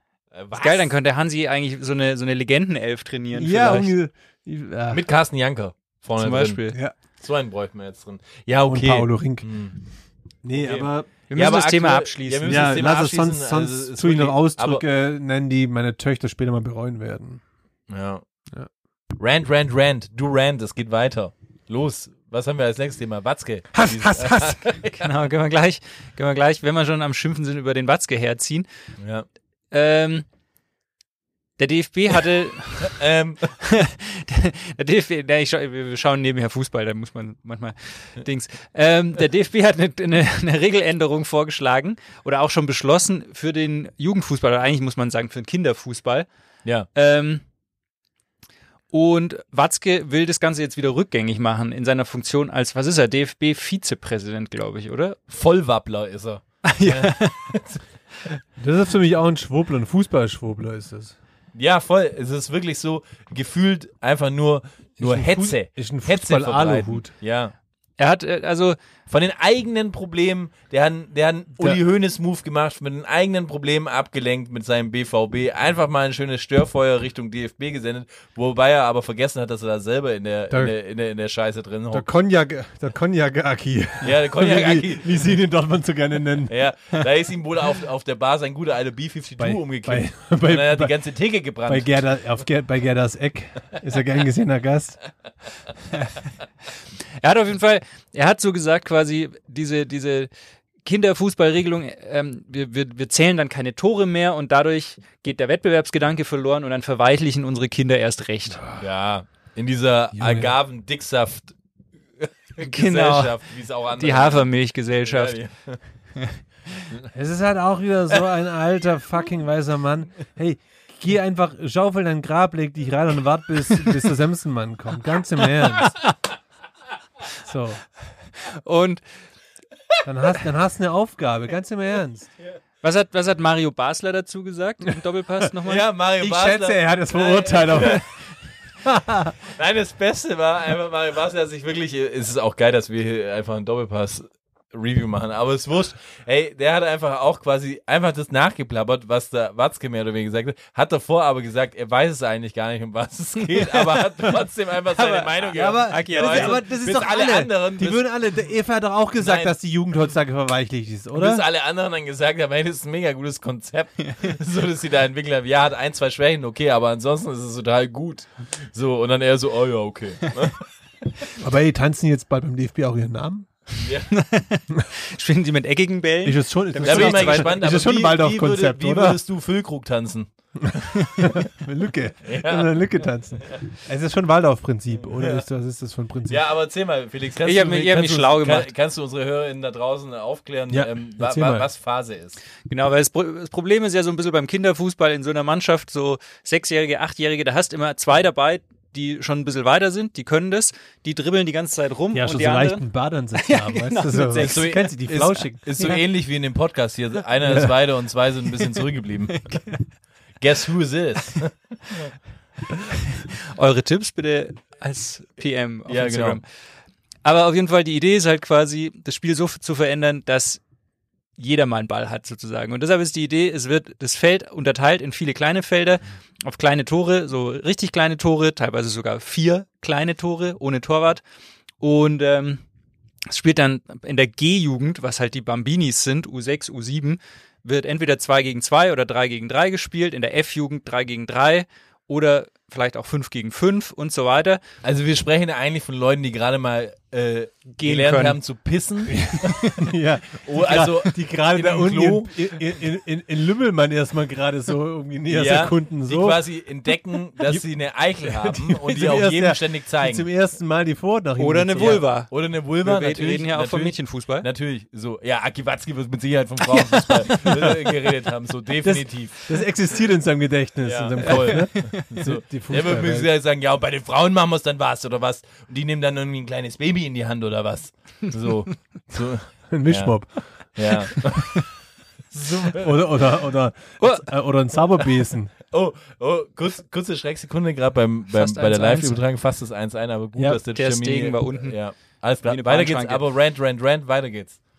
Äh, Was? Ist geil, dann könnte Hansi eigentlich so eine, so eine Legendenelf trainieren. um vielleicht. irgendwie. Ja. Mit Carsten Janker vorne zum drin. Beispiel. Ja. So einen bräuchten wir jetzt drin. Ja, Und okay. Paolo Rink. Hm. Nee, Okay. aber Wir müssen aber das Thema aktuell- abschließen. wir müssen ja, das Thema lass es sonst, abschließen. sonst Also, es ist tue ich noch wirklich- Ausdrücke nennen, die meine Töchter später mal bereuen werden. Aber, ja. Ja. Rand, Rand, Rand. Du Rand, es geht weiter. Los. Was haben wir als nächstes Thema? Watzke. Hass, Hass, Hass. Genau, können wir gleich, können wir gleich, wenn wir schon am Schimpfen sind, über den Watzke herziehen. Ja. Ähm, der DFB hatte, Ähm, der DFB, na, ich scha wir schauen nebenher Fußball, da muss man manchmal Dings. Ähm, der DFB hat eine, eine, eine Regeländerung vorgeschlagen oder auch schon beschlossen für den Jugendfußball, oder eigentlich muss man sagen für den Kinderfußball. ja. Ähm, und Watzke will das Ganze jetzt wieder rückgängig machen in seiner Funktion als, was ist er, DFB-Vizepräsident, glaube ich, oder? Vollwappler ist er. Das ist für mich auch ein Schwurbler, ein Fußballschwurbler ist das. Ja, voll. Es ist wirklich so gefühlt einfach nur, nur ein Hetze. Fuß- ist ein Hetze Fußball-Aluhut. verbreiten. Ja. Er hat, äh, also, Von den eigenen Problemen, der hat, der hat einen Uli Der- Hoeneß Move gemacht, mit den eigenen Problemen abgelenkt mit seinem BVB, einfach mal ein schönes Störfeuer Richtung DFB gesendet, wobei er aber vergessen hat, dass er da selber in der, Da- in der, in der, in der Scheiße drin Der hockt. Cognac, der Cognac-Aki. Ja, der Cognac-Aki. Wie, wie sie ihn in Dortmund so gerne nennen. Ja, da ist ihm wohl auf, auf der Bar sein guter alter Bei- B-52 umgekippt. bei- Und dann hat bei- die ganze Theke gebrannt. Bei, Gerda, auf Ger, bei Gerdas Eck ist er gern gesehener Gast. Er hat auf jeden Fall, er hat so gesagt, quasi diese, diese Kinderfußballregelung, ähm, wir, wir, wir zählen dann keine Tore mehr und dadurch geht der Wettbewerbsgedanke verloren und dann verweichlichen unsere Kinder erst recht. Ja, in dieser Junge. Agaven-Dicksaft. Genau. Gesellschaft, wie es auch andere Die Hafermilchgesellschaft. Ja, Es ist halt auch wieder so ein alter fucking weißer Mann. Hey, geh einfach, schaufel dein Grab, leg dich rein und wart, bis, bis der Samson-Mann kommt. Ganz im Ernst. So, Und dann hast dann hast du eine Aufgabe, ganz im Ernst. was hat, was hat Mario Basler dazu gesagt im Doppelpass nochmal? ja Mario Basler. hat es verurteilt. aber- Nein, das Beste war einfach, Mario Basler hat sich wirklich, es ist auch geil, dass wir hier einfach einen Doppelpass-Review machen, aber es wurscht. Ey, der hat einfach auch quasi einfach das nachgeplappert, was der Watzke mehr oder weniger gesagt hat. Hat davor aber gesagt, er weiß es eigentlich gar nicht, um was es geht, aber hat trotzdem einfach seine Meinung Ja, aber, Aki das, hat ist, also aber das ist bis doch alle. anderen, die bis- würden alle, der Eva hat doch auch gesagt, Nein. dass die Jugend heutzutage verweichlicht ist, Bis oder? alle anderen dann gesagt haben, hey, das ist ein mega gutes Konzept. so, dass sie da entwickelt haben. Ja, hat ein, zwei Schwächen, okay, aber ansonsten ist es total gut. So, und dann er so, oh ja, okay. Aber hey, tanzen jetzt bald beim DFB auch ihren Namen? Spielen sie mit eckigen Bällen? Ist das schon, ist da das bin schon, ich mal ist das gespannt. aber schon wie, ein wie, würde, Waldorf-Konzept, wie oder? würdest du Füllkrug tanzen? Mit Lücke. Ja. Mit Lücke tanzen. Es ist schon Waldorf-Prinzip, oder? Ist, was ist das für ein Prinzip? Ja, aber erzähl mal, Felix. Kannst Ich du, hab mich- ich hab kannst mich du- schlau kann- gemacht. Kannst du unsere HörerInnen da draußen aufklären, Ja, ähm, wa, erzähl wa, mal. was Phase ist? Genau, weil das, Pro- das Problem ist ja so ein bisschen beim Kinderfußball in so einer Mannschaft, so Sechsjährige, Achtjährige, da hast immer zwei dabei, die schon ein bisschen weiter sind, die können das, die dribbeln die ganze Zeit rum Ja, und schon die so anderen, leicht einen Badeansatz haben, weißt du? So, Ist so- so, kennst du die flauschigen? Ist, ist so ähnlich wie in dem Podcast hier. Einer ist weiter und zwei sind ein bisschen zurückgeblieben. Guess who is this? eure Tipps bitte als PM auf Ja, Instagram. genau. Aber auf jeden Fall, die Idee ist halt quasi, das Spiel so f- zu verändern, dass jeder mal einen Ball hat sozusagen. Und deshalb ist die Idee, es wird das Feld unterteilt in viele kleine Felder, auf kleine Tore, so richtig kleine Tore, teilweise sogar vier kleine Tore ohne Torwart. Und ähm, es spielt dann in der G-Jugend, was halt die Bambinis sind, U6, U7, wird entweder 2 gegen 2 oder 3 gegen 3 gespielt, in der F-Jugend 3 gegen 3 oder vielleicht auch 5 gegen 5 und so weiter. Also wir sprechen eigentlich von Leuten, die gerade mal äh, gelernt können. haben zu pissen. ja. Oh, also die gerade in da dem unten Klo. in, in, in, in, in Lümmelmann erstmal gerade so irgendwie näher Ja, erkunden. die So. quasi entdecken, dass sie eine Eichel haben und die zum auch ersten- jedem ständig Die zum zeigen. ersten Mal die Vornacht. Oder eine Vulva. Oder eine Vulva, Wir natürlich. reden hier auch vom natürlich, Mädchenfußball. Natürlich, so. Ja, Aki Watzki wird mit Sicherheit vom Frauenfußball äh, geredet haben, so definitiv. Das existiert in seinem Gedächtnis, Ja, in seinem voll. Kopf. Ne? so. Die Der wird mit Fußballwelt. Sicherheit sagen, ja, und bei den Frauen machen wir es dann was oder was. Und die nehmen dann irgendwie ein kleines Baby in die Hand oder was. So. so. Ein Mischmob. Ja. so. Oder, oder, oder, Oh. äh, oder ein Zauberbesen. Oh, oh, kurz, kurze Schrecksekunde gerade beim, beim, Fast bei der 1-1. Live-Übertragung, fast das 1 ein, aber gut, Ja, dass der, der Jimmy- Stegen war unten. Ja, alles Wie klar. eine Weiter geht's, Bahnschranke. aber Rant, Rant, Rant, weiter geht's.